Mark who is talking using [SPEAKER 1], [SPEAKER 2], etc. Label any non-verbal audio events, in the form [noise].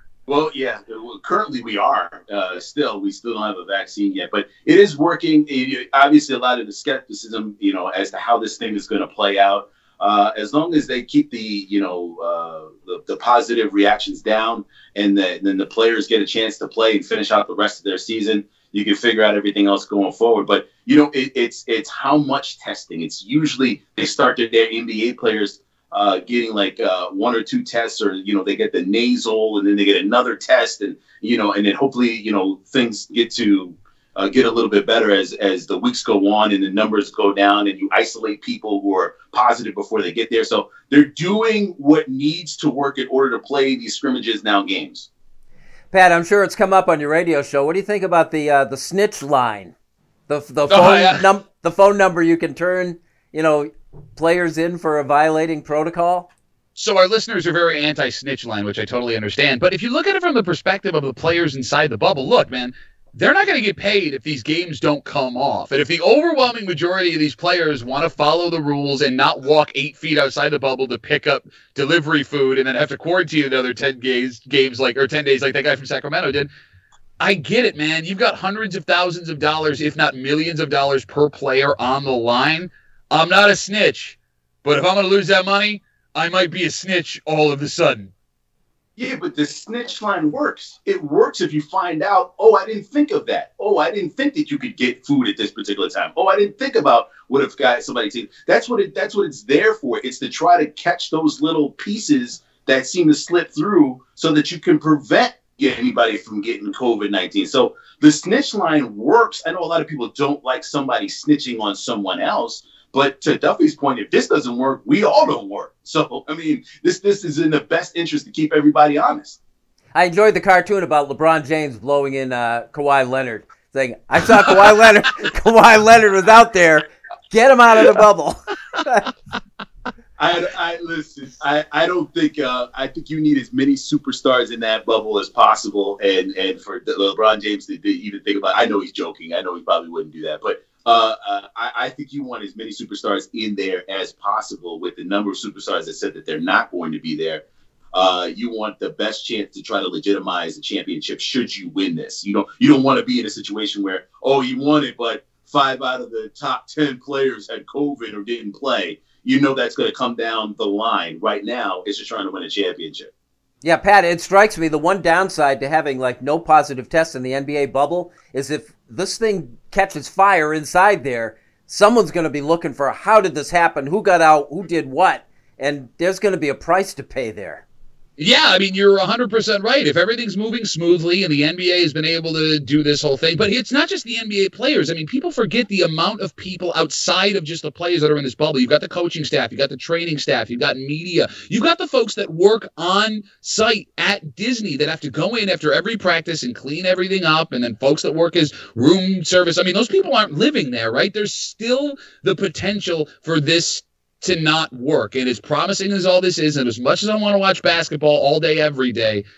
[SPEAKER 1] Well, yeah. Currently, we are uh, still. We still don't have a vaccine yet, but it is working. It, obviously, a lot of the skepticism, you know, as to how this thing is going to play out. Uh, as long as they keep the, you know, uh, the, the, positive reactions down, and the, then the players get a chance to play and finish out the rest of their season, you can figure out everything else going forward. But you know, it, it's it's how much testing. It's usually they start their, NBA players uh, getting like uh, one or two tests, or you know, they get the nasal, and then they get another test, and you know, and then hopefully, you know, things get to uh, get a little bit better as as the weeks go on and the numbers go down, and you isolate people who are positive before they get there. So they're doing what needs to work in order to play these scrimmages now games.
[SPEAKER 2] Pat, I'm sure it's come up on your radio show. What do you think about the uh, the snitch line, the the [laughs] oh,
[SPEAKER 3] phone yeah.
[SPEAKER 2] num- the phone number you can turn, you know, players in for a violating protocol?
[SPEAKER 3] So our listeners are very anti-snitch line, which I totally understand. But if you look at it from the perspective of the players inside the bubble, look, man, they're not going to get paid if these games don't come off. And if the overwhelming majority of these players want to follow the rules and not walk eight feet outside the bubble to pick up delivery food and then have to quarantine another 10 days, games like, or 10 days like that guy from Sacramento did, I get it, man. You've got hundreds of thousands of dollars, if not millions of dollars per player on the line. I'm not a snitch, but if I'm going to lose that money, I might be a snitch all of a sudden.
[SPEAKER 1] Yeah, but the snitch line works. It works if you find out, oh, I didn't think of that. Oh, I didn't think that you could get food at this particular time. Oh, I didn't think about what if guy somebody said. That's what it that's what it's there for. It's to try to catch those little pieces that seem to slip through so that you can prevent anybody from getting COVID 19. So the snitch line works. I know a lot of people don't like somebody snitching on someone else, but to Duffy's point, if this doesn't work, we all don't work. So I mean, this this is in the best interest to keep everybody honest.
[SPEAKER 2] I enjoyed the cartoon about LeBron James blowing in uh, Kawhi Leonard, saying, "I saw Kawhi [laughs] Leonard. Kawhi Leonard was out there. Get him out of the bubble." [laughs]
[SPEAKER 1] I, I listen. I, I don't think uh, I think you need as many superstars in that bubble as possible, and and for LeBron James to, to even think about. I know he's joking. I know he probably wouldn't do that, but uh, uh, I, I, think you want as many superstars in there as possible. With the number of superstars that said that they're not going to be there, uh, you want the best chance to try to legitimize the championship. Should you win this, you don't you don't want to be in a situation where oh you won it, but five out of the top ten players had COVID or didn't play. You know that's going to come down the line. Right now, it's just trying to win a championship.
[SPEAKER 2] Yeah, Pat, it strikes me the one downside to having like no positive tests in the NBA bubble is if this thing catches fire inside there, someone's going to be looking for how did this happen? Who got out? Who did what? And there's going to be a price to pay there.
[SPEAKER 3] Yeah, I mean, you're 100% right. If everything's moving smoothly and the NBA has been able to do this whole thing, but it's not just the NBA players. I mean, people forget the amount of people outside of just the players that are in this bubble. You've got the coaching staff, you've got the training staff, you've got media, you've got the folks that work on site at Disney that have to go in after every practice and clean everything up, and then folks that work as room service. I mean, those people aren't living there, right? There's still the potential for this to not work. And as promising as all this is, and as much as I want to watch basketball all day, every day,